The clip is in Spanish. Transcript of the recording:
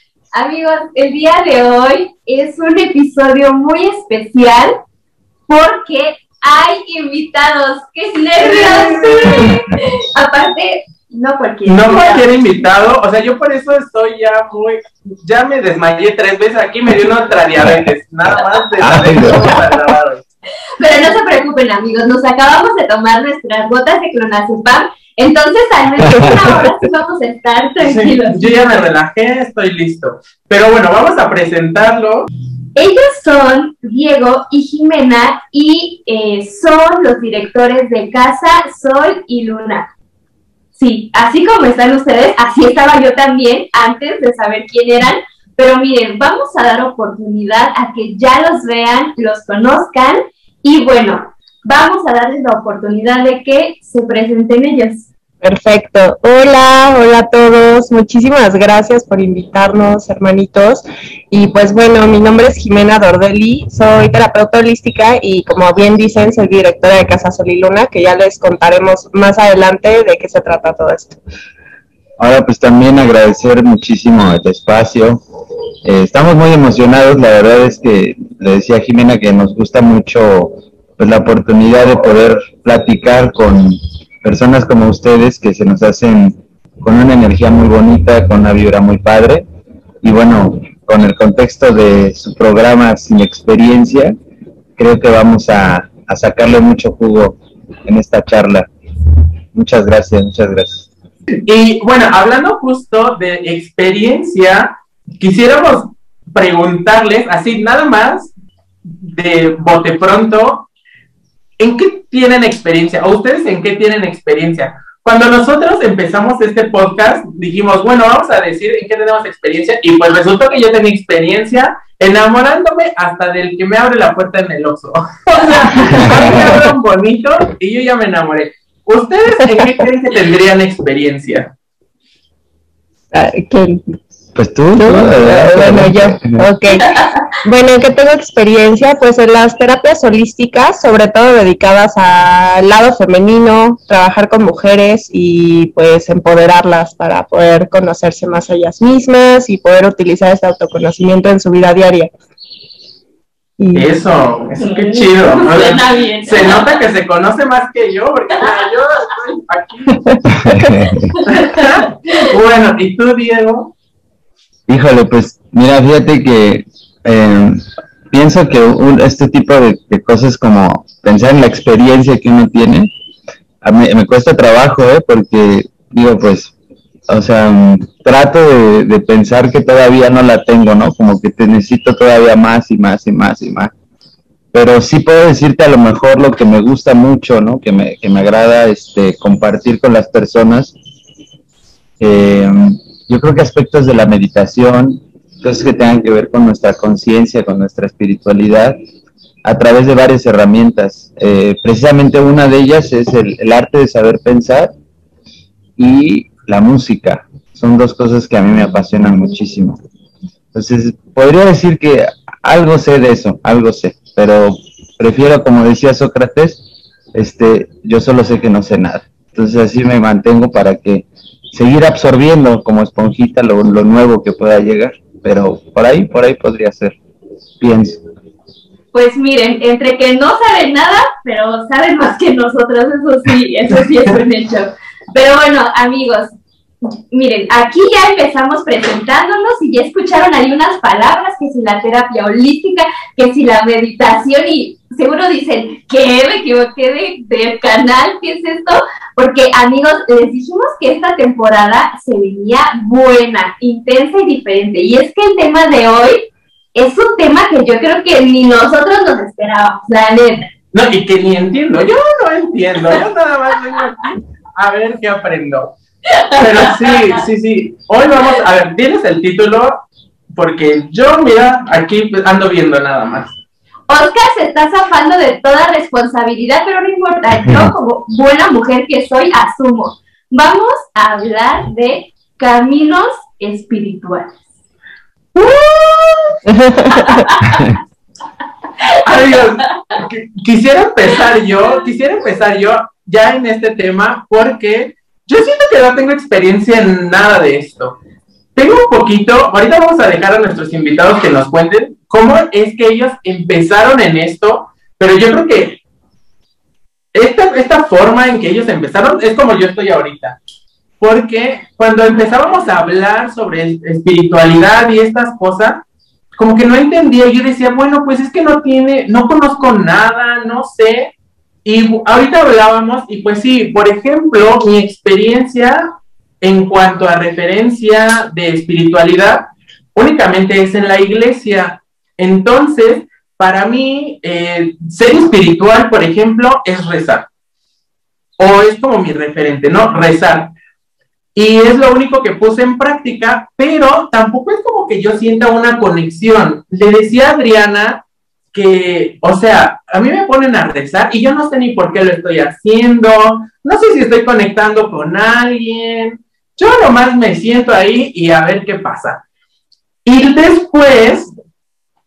Amigos, el día de hoy es un episodio muy especial porque hay invitados. ¡Qué nervios! Aparte, no cualquier No invitado. cualquier invitado, o sea, yo por eso estoy ya muy... Ya me desmayé tres veces aquí, me dio una diabetes, nada más de Ay, saber no. cómo vamos a grabar hoy. Pero no se preocupen, amigos, nos acabamos de tomar nuestras gotas de clonazepam, entonces al menos una hora sí vamos a estar tranquilos. Sí, yo ya me relajé, estoy listo. Pero bueno, vamos a presentarlo. Ellos son Diego y Jimena y eh, son los directores de Casa, Sol y Luna. Sí, así como están ustedes, así estaba yo también antes de saber quién eran. Pero miren, vamos a dar oportunidad a que ya los vean, los conozcan y bueno, vamos a darles la oportunidad de que se presenten ellos. Perfecto. Hola, hola a todos. Muchísimas gracias por invitarnos, hermanitos. Y pues bueno, mi nombre es Jimena Dordelli, soy terapeuta holística y como bien dicen, soy directora de Casa Sol y Luna, que ya les contaremos más adelante de qué se trata todo esto. Ahora pues también agradecer muchísimo el espacio. Eh, estamos muy emocionados, la verdad es que le decía a Jimena que nos gusta mucho pues la oportunidad de poder platicar con personas como ustedes que se nos hacen con una energía muy bonita, con una vibra muy padre y bueno, con el contexto de su programa Sin Experiencia, creo que vamos a, sacarle mucho jugo en esta charla. Muchas gracias, muchas gracias. Y bueno, hablando justo de experiencia, quisiéramos preguntarles, así nada más, de bote pronto, ¿en qué tienen experiencia? ¿O ustedes en qué tienen experiencia? Cuando nosotros empezamos este podcast, dijimos, bueno, vamos a decir en qué tenemos experiencia, y pues resultó que yo tenía experiencia enamorándome hasta del que me abre la puerta en el oso. o sea, me hablan bonito y yo ya me enamoré. ¿Ustedes en qué creen que tendrían experiencia? Ah. Pues tú, adelante, Bueno, yo, adelante. ok. Bueno, ¿en qué tengo experiencia? Pues en las terapias holísticas, sobre todo dedicadas al lado femenino, trabajar con mujeres y pues empoderarlas para poder conocerse más a ellas mismas y poder utilizar este autoconocimiento en su vida diaria. Y Eso, eso qué chido. ¿no? Suena bien. Se nota que se conoce más que yo, porque mira, yo estoy aquí. bueno, ¿y tú, Diego? Híjole, pues mira, fíjate que eh, pienso que un- este tipo de, cosas como pensar en la experiencia que uno tiene, a mí me cuesta trabajo, ¿eh? Porque digo, pues, o sea, mm, trato de, pensar que todavía no la tengo, ¿no? Como que te necesito todavía más y más y más y más. Pero sí puedo decirte a lo mejor lo que me gusta mucho, ¿no? Que me, que me agrada este, compartir con las personas. Eh, yo creo que aspectos de la meditación, cosas que tengan que ver con nuestra conciencia, con nuestra espiritualidad, a través de varias herramientas. Eh, precisamente una de ellas es el, el arte de saber pensar y la música. Son dos cosas que a mí me apasionan muchísimo. Entonces, podría decir que algo sé de eso, algo sé, pero prefiero, como decía Sócrates, este, yo solo sé que no sé nada. Entonces así me mantengo para que seguir absorbiendo como esponjita lo, lo nuevo que pueda llegar. Pero por ahí, por ahí podría ser. Pienso. Pues miren, entre que no saben nada, pero saben más que nosotros, eso sí, eso sí es un hecho. Pero bueno, amigos, miren, aquí ya empezamos presentándonos y ya escucharon ahí unas palabras, que si la terapia holística, que si la meditación y seguro dicen, ¿qué? Me equivoqué de, canal, ¿qué es esto? Porque amigos, les dijimos que esta temporada se venía buena, intensa y diferente. Y es que el tema de hoy es un tema que yo creo que ni nosotros nos esperábamos, la neta. No, y que ni entiendo. Yo no entiendo. Yo nada más vengo aquí a ver qué aprendo. Pero sí, sí, sí. Hoy vamos, a ver, tienes el título, porque yo, mira, aquí ando viendo nada más. Oscar se está zafando de toda responsabilidad, pero no importa, yo como buena mujer que soy, asumo. Vamos a hablar de caminos espirituales. Qu- quisiera empezar yo, quisiera empezar yo ya en este tema porque yo siento que no tengo experiencia en nada de esto. Tengo un poquito, ahorita vamos a dejar a nuestros invitados que nos cuenten cómo es que ellos empezaron en esto, pero yo creo que esta, esta forma en que ellos empezaron es como yo estoy ahorita. Porque cuando empezábamos a hablar sobre espiritualidad y estas cosas, como que no entendía, yo decía, bueno, pues es que no tiene, no conozco nada, no sé. Y ahorita hablábamos, y pues sí, por ejemplo, mi experiencia en cuanto a referencia de espiritualidad únicamente es en la iglesia. Entonces, para mí, eh, ser espiritual, por ejemplo, es rezar. O es como mi referente, ¿no? Rezar. Y es lo único que puse en práctica, pero tampoco es como que yo sienta una conexión. Le decía a Adriana que, o sea, a mí me ponen a rezar y yo no sé ni por qué lo estoy haciendo, no sé si estoy conectando con alguien, yo nomás me siento ahí y a ver qué pasa. Y después